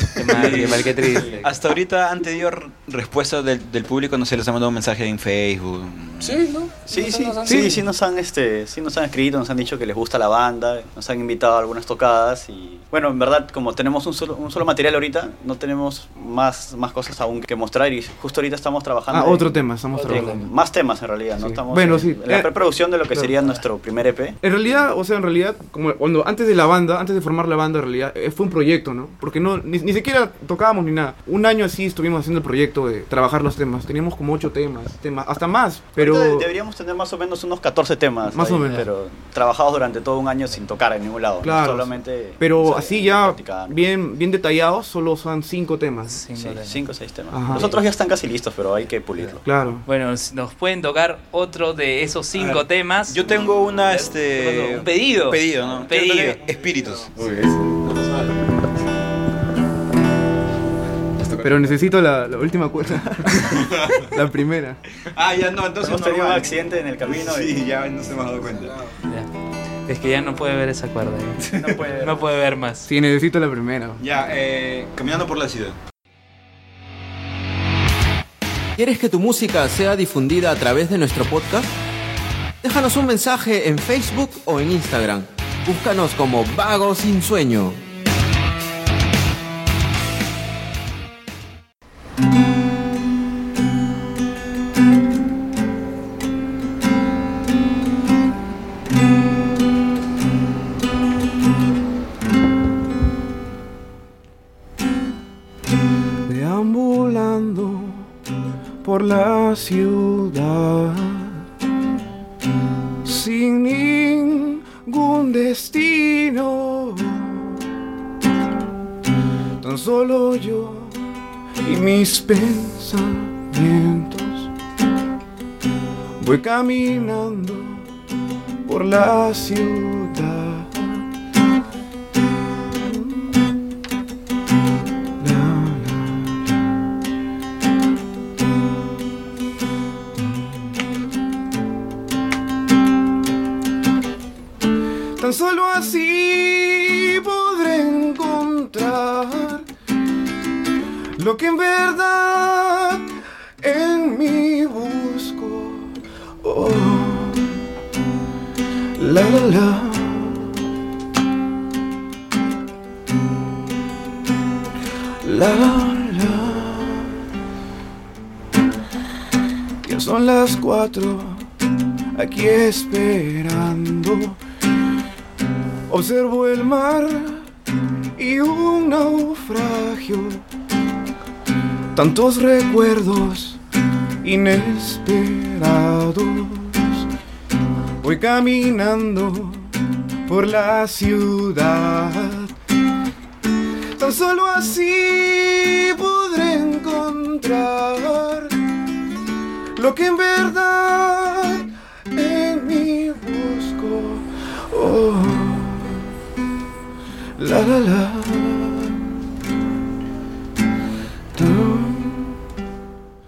Qué mal, qué mal, qué triste. Hasta ahorita han tenido r- respuestas del, del público, no se les ha mandado un mensaje en Facebook. Sí, ¿no? Sí, Nos sí, han- nos han- sí, sí nos han este, sí nos han escrito, nos han dicho que les gusta la banda, nos han invitado a algunas tocadas y bueno, en verdad como tenemos un solo, un solo material ahorita, no tenemos más más cosas aún que mostrar y justo ahorita estamos trabajando Ah, en- otro tema, estamos en- trabajando. más temas en realidad, no estamos Bueno, en, sí. en la Eh, preproducción de lo que claro. sería nuestro primer E EP. En realidad, o sea, en realidad, como cuando antes de la banda, antes de formar la banda, en realidad, eh, fue un proyecto, ¿no? Porque no, ni, ni siquiera tocábamos ni nada. Un año así estuvimos haciendo el proyecto de trabajar los temas. Teníamos como ocho temas, temas hasta más, pero... Ahorita de- deberíamos tener más o menos unos 14 temas Más ahí, o menos. pero trabajados durante todo un año sin tocar en ningún lado, ¿no? Claro, solamente Pero o sea, así ya bien, bien detallados, solo son cinco temas. sí, cinco o seis temas. Ajá. Nosotros ya están casi listos, pero hay que pulirlo. Claro. Bueno, si nos pueden tocar otro de esos cincinco temas. Yo tengo una, este... Un pedido. Un pedido, ¿no? Pedido. Quiero tocar Espíritus. Pero necesito la, la última cuerda. la primera. Ah, ya no, entonces Hemos no, tenido un normal. accidente en el camino y- Sí, ya no se me ha dado cuenta. Es que ya no puede ver esa cuerda. ¿eh? No puede. No puede ver más. Sí, necesito la primera. Ya, eh, caminando por la ciudad. ¿Quieres que tu música sea difundida a través de nuestro podcast? Déjanos un mensaje en Facebook o en Instagram. Búscanos como Vago Sin Sueño. Deambulando por la ciudad sin ningún destino. Tan solo yo y mis pensamientos voy caminando por la ciudad. Tan solo así podré encontrar lo que en verdad en mí busco. Oh. La la la. La la. Ya son las cuatro, aquí esperando. Observo el mar y un naufragio. Tantos recuerdos inesperados. Voy caminando por la ciudad. Tan solo así podré encontrar lo que en verdad en mí busco. Oh, la la la. Dum,